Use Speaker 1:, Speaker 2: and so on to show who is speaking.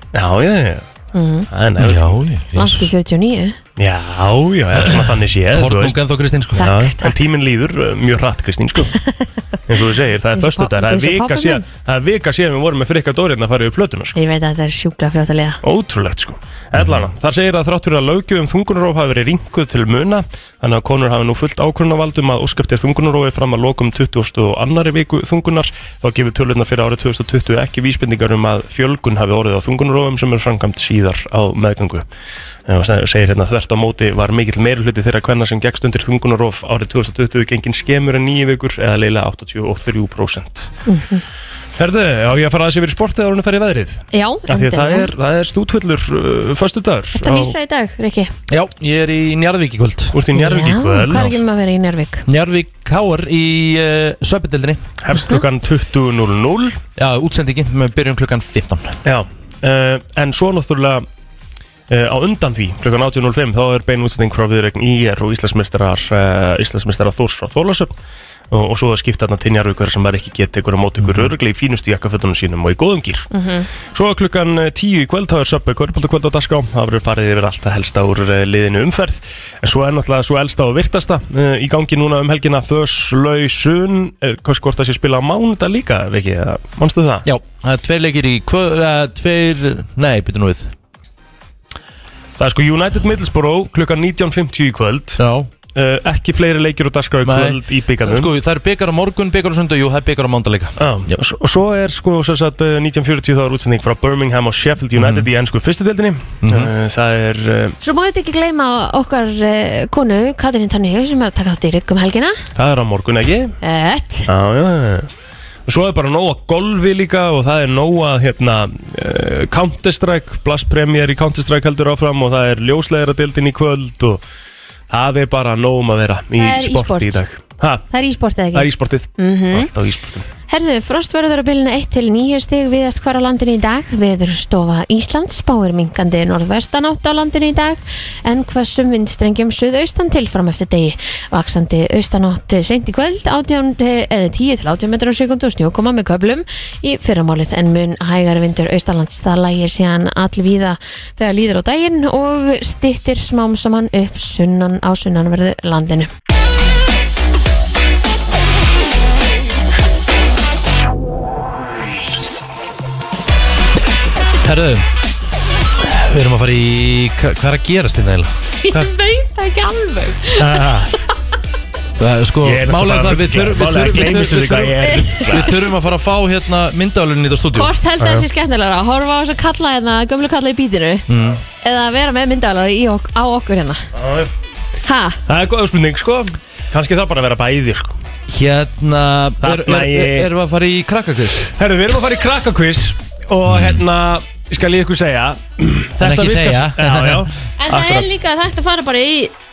Speaker 1: Já, já, já
Speaker 2: Mhm.
Speaker 1: Það er
Speaker 3: Já,
Speaker 1: nefnt
Speaker 2: Langt í 49
Speaker 1: Já, já, það er svona þannig séð þú veist.
Speaker 3: Hortungan þó Kristín sko
Speaker 2: Takk,
Speaker 1: Já,
Speaker 2: takk.
Speaker 1: En tíminn líður uh, mjög hratt, Kristín, sko En þú segir, það er
Speaker 2: Eins og
Speaker 1: föstu
Speaker 2: pabbi-
Speaker 1: það er
Speaker 2: eins og
Speaker 1: vika
Speaker 2: pabbi
Speaker 1: síðan
Speaker 2: minn.
Speaker 1: það er vika síðan við vorum með frikka dórinn að fara við plötuna, sko
Speaker 2: Ég veit að þetta er sjúkla fljótt að liða
Speaker 1: Ótrúlegt sko. Ellana, þar segir að þráttur að lögjöfum þungunaróf hafi verið ringuð til muna þannig að konur hafi nú fullt ákvörunavaldum að óskaptir þungunarófi fram að lokum 20. og annari viku þungunar þá gefur tölurna fyrir árið 2020 ekki vísbendingar um að fjölgun hafi orðið á þungunarófum sem er framkvæmt síðar á meðgangu. Eh, og seg- segir hérna þvert á móti var mikill meirhluti þeirra hvenna sem gegst undir þungunarof árið 2020 gengin skemur en nýju vikur eða leila 83%
Speaker 2: Mhm.
Speaker 1: Herðu, á ég að fara aðeins yfir í sportið ára hún að fara í veðrið?
Speaker 2: Já,
Speaker 1: Af því að það
Speaker 2: endilega.
Speaker 1: er, það er stútvöllur uh, Föstu dagur
Speaker 2: Ertu að lýsa í dag, Rikki?
Speaker 3: Já, ég er í Njarðvík í kvöld
Speaker 1: Úrst í Njarvík í
Speaker 2: Já, Hvað er
Speaker 1: kvöld
Speaker 2: ekki um að vera í Njárvík?
Speaker 3: Njarðvík Káar í uh, Söpindildinni
Speaker 2: Mhm.
Speaker 1: Hefst klukkan 20.00
Speaker 3: Já, útsendingi, við byrjum klukkan 15
Speaker 1: Já uh, En svo náttúrulega Uh, á undan því, klukkan 18.05 þá er bein útsending frá viðregn IR og Íslandsmeistarar uh, Íslandsmeistarar Þórs frá Þórlasöfn og, og svo það skipta þarna tinjarvíkar sem er ekki getið ykkur á móti ykkur örgli í fínustu jakkafötunum sínum og í góðum gýr Svo er klukkan eh, 10 í kvöld, þá er söpbu kvöldbóltakvöld á dagskrá, það verður farið yfir allt að helsta úr eh, liðinu umferð, en svo er náttúrulega svo elsta og virtasta uh, í gangi núna um helgina Föslausun, eh, hvers hvort það sé spila á mánudag líka, Riki, eða manstu það?
Speaker 3: Já, það er tveir leikir í kvöld uh, Tveir, nei, byrjum nú við
Speaker 1: Það er sko United Middlesbrough klukkan 19.50 í kvöld,
Speaker 3: Já
Speaker 1: uh, ekki fleiri leikir og dagskrá í
Speaker 3: Nei.
Speaker 1: kvöld í byggarnum.
Speaker 3: Sko, það er byggar á morgun, byggar á sundu Jú, það er byggar á mándalega
Speaker 1: Já,
Speaker 3: Já.
Speaker 1: og s- og svo er sko sem sagt, eh, 1940 þá er útsending frá Birmingham og Sheffield United
Speaker 3: Mhm.
Speaker 1: í ennsku fyrstudeldinni mm Það er eh,
Speaker 2: Svo má þetta ekki gleyma okkar uh, konu Katrin Tanníu sem er að taka þátt í Rikk um helgina Eh,
Speaker 1: það er á morgun ekki
Speaker 2: Ett
Speaker 1: Já, já, já Og Svo er bara nóg að golfi líka og það er nóg að hérna, uh, Counter-Strike, Blast Premier í Counter-Strike heldur áfram og það er ljósleira dildin í kvöld og það er bara nóg um að vera í
Speaker 2: Það er
Speaker 1: sporti í
Speaker 2: e-sport.
Speaker 1: dag. Ha,
Speaker 2: Það er ísport eða
Speaker 1: það
Speaker 2: ekki?
Speaker 1: er ísportið, mm alltaf ísportið.
Speaker 2: Herðu, frost verður á byluna 1 til 9 stig viðast hvar á landinu í dag, veður stofa Íslands, spáir minkandi norðvestan átt á landinu í dag, en hvessum vindstrengjum suðaustan til fram eftir degi vaksandi austan átt seint í kvöld 18, til- eh, 10 til 18 metrar á sekundu og snjókoma með köplum í fyrramálið en mun hægari vindur austalands það lægir síðan allvíða þegar líður á daginn og stittir smám saman upp sunnan á sunnanverðu landinu.
Speaker 3: Herðu Við erum að fara í, hva, hvað er að gerast þetta eiginlega? Hvað er-
Speaker 2: veit það ekki alveg.
Speaker 3: Það er Sko,
Speaker 1: Ég er
Speaker 3: málega
Speaker 1: náttúrulega
Speaker 3: það, við
Speaker 1: bara ruglaður. Málega
Speaker 3: þurfum við þurfum- við
Speaker 1: gleymist
Speaker 3: þurfum- við
Speaker 1: þessu hvað
Speaker 3: þurfum-
Speaker 1: ég er.
Speaker 3: við þurfum að fara að fá hérna myndavlunni í þetta stúdíu
Speaker 2: Hvort heldur þessi skemmtilega að horfa á þessu kalla hérna, gömlu kalla í bítinu
Speaker 1: Hm.
Speaker 3: Mm.
Speaker 2: eða að vera með myndavælar ok á okkur hérna Ha?
Speaker 1: Það er góð spurning, sko. Kanski það bara að vera bæði, sko.
Speaker 3: Hérna, er,
Speaker 1: Þarna
Speaker 3: er, er,
Speaker 1: ég-
Speaker 3: erum við að fara í krakkakvist?
Speaker 1: Herru, við erum að fara í krakkakviss og hérna, skal ég ykkur segja
Speaker 3: En ekki
Speaker 1: virkar-
Speaker 3: þegja.
Speaker 1: Já, já.
Speaker 2: En það
Speaker 1: Akkurat.
Speaker 2: er líka hægt að fara bara í